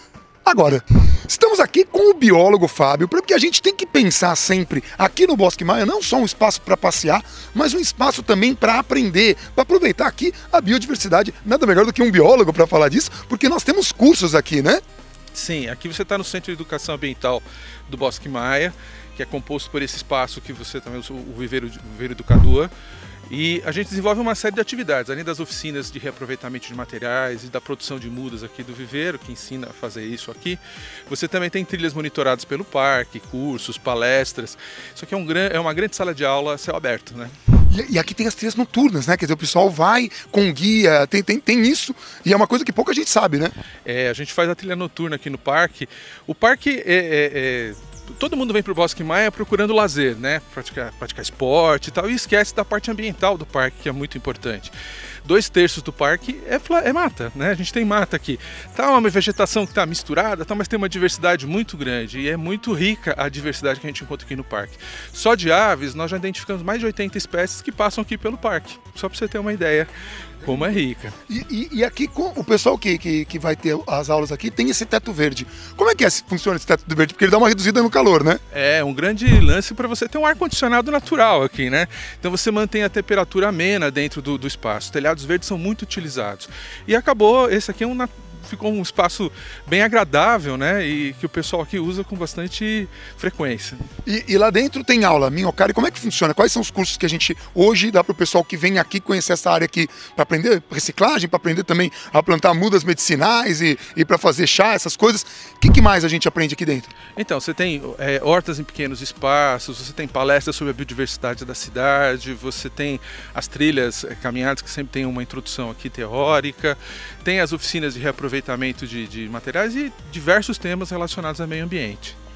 Agora, estamos aqui com o biólogo Fábio, porque a gente tem que pensar sempre aqui no Bosque Maia não só um espaço para passear, mas um espaço também para aprender, para aproveitar aqui a biodiversidade. Nada melhor do que um biólogo para falar disso, porque nós temos cursos aqui, né? Sim, aqui você está no Centro de Educação Ambiental do Bosque Maia, que é composto por esse espaço que você também, o Viveiro, o Viveiro Educador. E a gente desenvolve uma série de atividades, além das oficinas de reaproveitamento de materiais e da produção de mudas aqui do viveiro, que ensina a fazer isso aqui. Você também tem trilhas monitoradas pelo parque, cursos, palestras. Isso aqui é, um, é uma grande sala de aula céu aberto, né? E, aqui tem as trilhas noturnas, né? Quer dizer, o pessoal vai com guia, tem, tem, tem isso, e é uma coisa que pouca gente sabe, né? É, a gente faz a trilha noturna aqui no parque. O parque é, é, é todo mundo vem para o Bosque Maia procurando lazer, né? Praticar, praticar esporte e tal, e esquece da parte ambiental do parque, que é muito importante. Dois terços do parque é, é mata, né? A gente tem mata aqui. Tá uma vegetação que está misturada, tá, mas tem uma diversidade muito grande e é muito rica a diversidade que a gente encontra aqui no parque. Só de aves, nós já identificamos mais de 80 espécies que passam aqui pelo parque, só para você ter uma ideia como é rica. E, e, e, aqui, com o pessoal que, que, que vai ter as aulas aqui tem esse teto verde. Como é que é, funciona esse teto verde? Porque ele dá uma reduzida no calor, né? É, um grande lance para você ter um ar-condicionado natural aqui, né? Então você mantém a temperatura amena dentro do, do espaço. Os telhados verdes são muito utilizados. E acabou, esse aqui é um ficou um espaço bem agradável, né? E que o pessoal aqui usa com bastante frequência. E, e lá dentro tem aula, Minhocari, como é que funciona? Quais são os cursos que a gente hoje dá para o pessoal que vem aqui conhecer essa área aqui para aprender reciclagem, para aprender também a plantar mudas medicinais e, e para fazer chá, essas coisas? O que, que, mais a gente aprende aqui dentro? Então, você tem é, hortas em pequenos espaços, você tem palestras sobre a biodiversidade da cidade, você tem as trilhas é, caminhadas que sempre tem uma introdução aqui teórica, tem as oficinas de reaproveitamento aproveitamento de, de materiais e diversos temas relacionados ao meio ambiente.